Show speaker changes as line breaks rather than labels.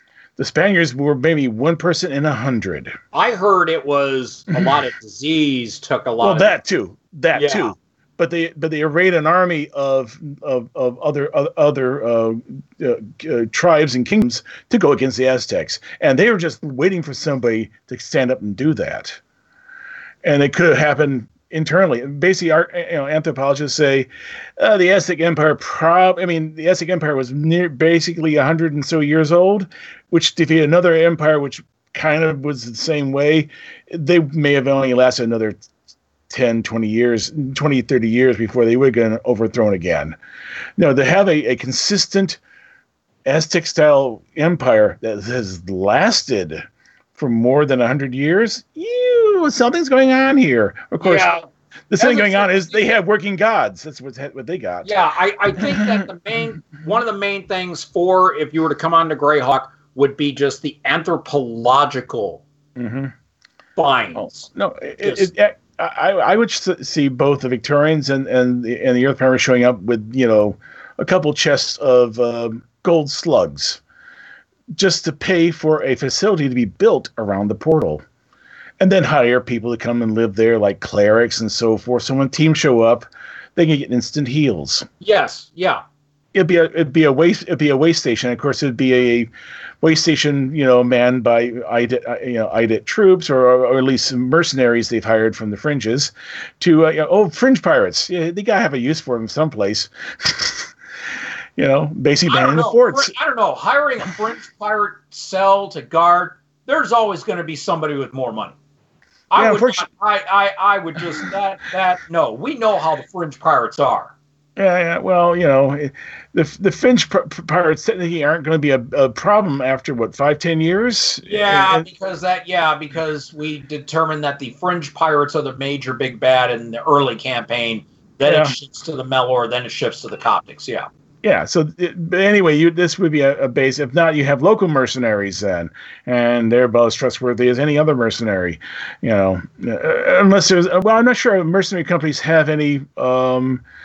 The Spaniards were maybe one person in a hundred.
I heard it was a lot of disease took a lot.
Well,
of,
that too. That yeah. too. But they but they arrayed an army of of, of other other uh, uh, uh, tribes and kingdoms to go against the Aztecs, and they were just waiting for somebody to stand up and do that. And it could have happened internally. Basically, our you know anthropologists say uh, the Aztec Empire. Prob, I mean, the Aztec Empire was near basically hundred and so years old, which defeated another empire which kind of was the same way. They may have only lasted another 10, 20 years, 20, 30 years before they were going to overthrown again. No, to have a, a consistent Aztec style empire that has lasted for more than 100 years, something's going on here. Of course, yeah. the thing going on is they have working gods. That's what, what they got.
Yeah, I, I think that the main one of the main things for if you were to come on to Greyhawk would be just the anthropological
mm-hmm.
finds.
Oh, no, it, it, it, I, I would see both the Victorians and and the, and the Earth Power showing up with you know a couple chests of um, gold slugs just to pay for a facility to be built around the portal and then hire people to come and live there like clerics and so forth. So when teams show up they can get instant heals.
Yes yeah.
It'd be a it'd be a waste it'd be a waste station. Of course it'd be a waste station you know manned by IDIT, you know IDIT troops or, or at least mercenaries they've hired from the fringes to uh, you know, oh fringe pirates. Yeah, they gotta have a use for them someplace. You know, basically banning the forts.
I don't know. Hiring a Fringe pirate cell to guard, there's always going to be somebody with more money. I yeah, would I, I, I would just that that no. We know how the Fringe pirates are.
Yeah, yeah. Well, you know, the the Fringe pirates technically aren't going to be a, a problem after what five, ten years.
Yeah, and, because that. Yeah, because we determined that the Fringe pirates are the major big bad in the early campaign. Then yeah. it shifts to the Melor. Then it shifts to the Coptics. Yeah
yeah so it, but anyway you this would be a, a, base if not you have local mercenaries then and they're about as trustworthy as any other mercenary you know uh, unless there's well i'm not sure mercenary companies have any um,